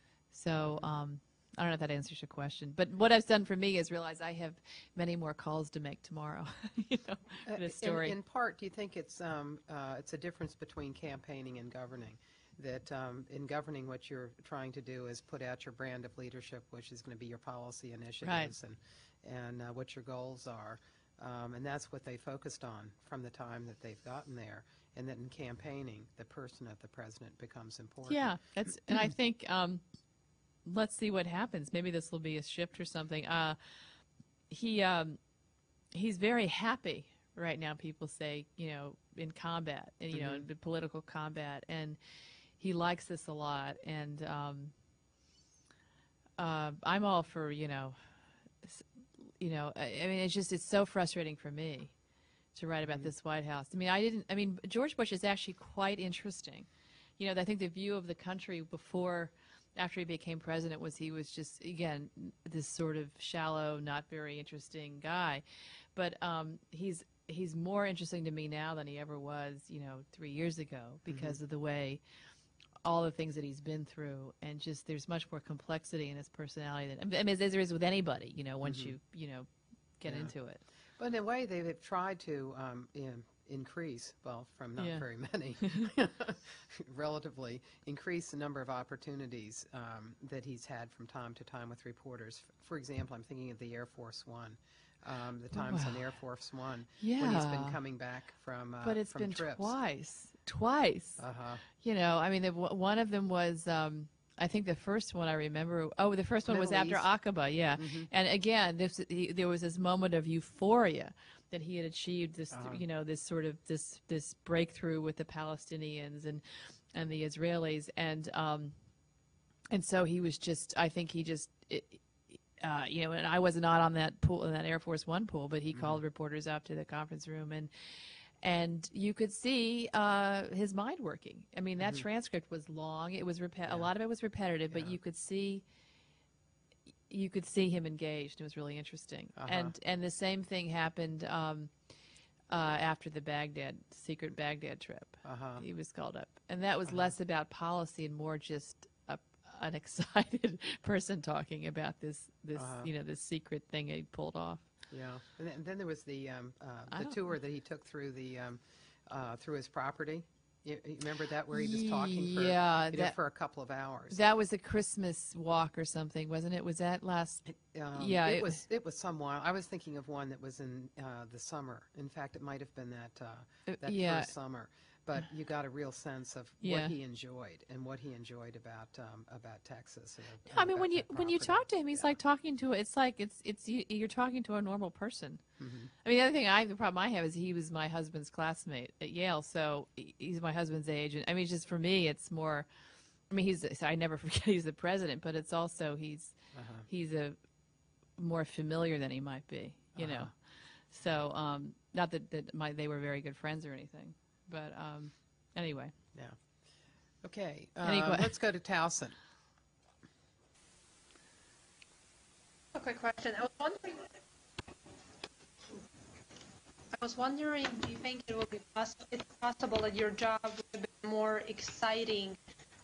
So um, I don't know if that answers your question, but what I've done for me is realize I have many more calls to make tomorrow. you know, Uh, in- story. In part, do you think it's, um, uh, it's a difference between campaigning and governing? That um, in governing, what you're trying to do is put out your brand of leadership, which is going to be your policy initiatives and, and uh, what your goals are. Um, And that's what they focused on from the time that they've gotten there. And that in campaigning, the person of the president becomes important. Yeah, that's, and I think um, let's see what happens. Maybe this will be a shift or something. Uh, he um, he's very happy right now. People say, you know, in combat, and you know, in political combat, and he likes this a lot. And um, uh, I'm all for you know, you know. I, I mean, it's just it's so frustrating for me to write about this White House. I mean, I didn't. I mean, George Bush is actually quite interesting. You know, I think the view of the country before, after he became president, was he was just again this sort of shallow, not very interesting guy. But um, he's he's more interesting to me now than he ever was, you know, three years ago because of the way all the things that he's been through, and just there's much more complexity in his personality than I mean, as there is with anybody. You know, once you you know get Yeah. into it. But in a way, they've tried to um, in, increase, well, from not Yeah. very many, relatively, increase the number of opportunities um, that he's had from time to time with reporters. For example, I'm thinking of the Air Force One, um, the times on wow. Air Force One when he's been coming back from uh, but it's from been trips. twice, twice. Uh-huh. You know, I mean, the, one of them was, um, I think the first one I remember. Oh, the first one was Middle after East. Aqaba, yeah. And again, this he, there was this moment of euphoria that he had achieved this, Uh-huh. you know, this sort of this this breakthrough with the Palestinians and and the Israelis, and um, and so he was just, I think he just. It, uh, you know, and I was not on that pool, in that Air Force One pool, but he called reporters up to the conference room, and and you could see uh, his mind working. I mean, that transcript was long. It was repe- a lot of it was repetitive, but you could see you could see him engaged. It was really interesting. Uh-huh. And and the same thing happened um, uh, after the Baghdad secret Baghdad trip. Uh-huh. He was called up, and that was less about policy and more just a, an excited person talking about this this Uh-huh. you know this secret thing he pulled off. Yeah, and then, and then there was the um, uh, I the don't- tour that he took through the um, uh, through his property. You, you remember that where he was talking for Yeah, you know, that- for a couple of hours. That was a Christmas walk or something, wasn't it? Was that last? Um, Yeah, it, it- was it was some while. I was thinking of one that was in uh, the summer. In fact, it might have been that uh, Uh, that yeah. first summer. But you got a real sense of Yeah. what he enjoyed and what he enjoyed about um, about Texas. and- I mean, when you when you talk to him, he's Yeah. like talking to it's like it's it's you, you're talking to a normal person. Mm-hmm. I mean, the other thing I the problem I have is he was my husband's classmate at Yale, so he's my husband's age, and I mean, just for me, it's more. I mean, he's I never forget he's the president, but it's also he's Uh-huh. he's a more familiar than he might be, you Uh-huh. know. So, um, not that that my they were very good friends or anything, but um, anyway. Yeah. Okay, Any uh, que- let's go to Towson. A quick question. I was wondering. I was wondering, do you think it would be poss- it's possible that your job would have been more exciting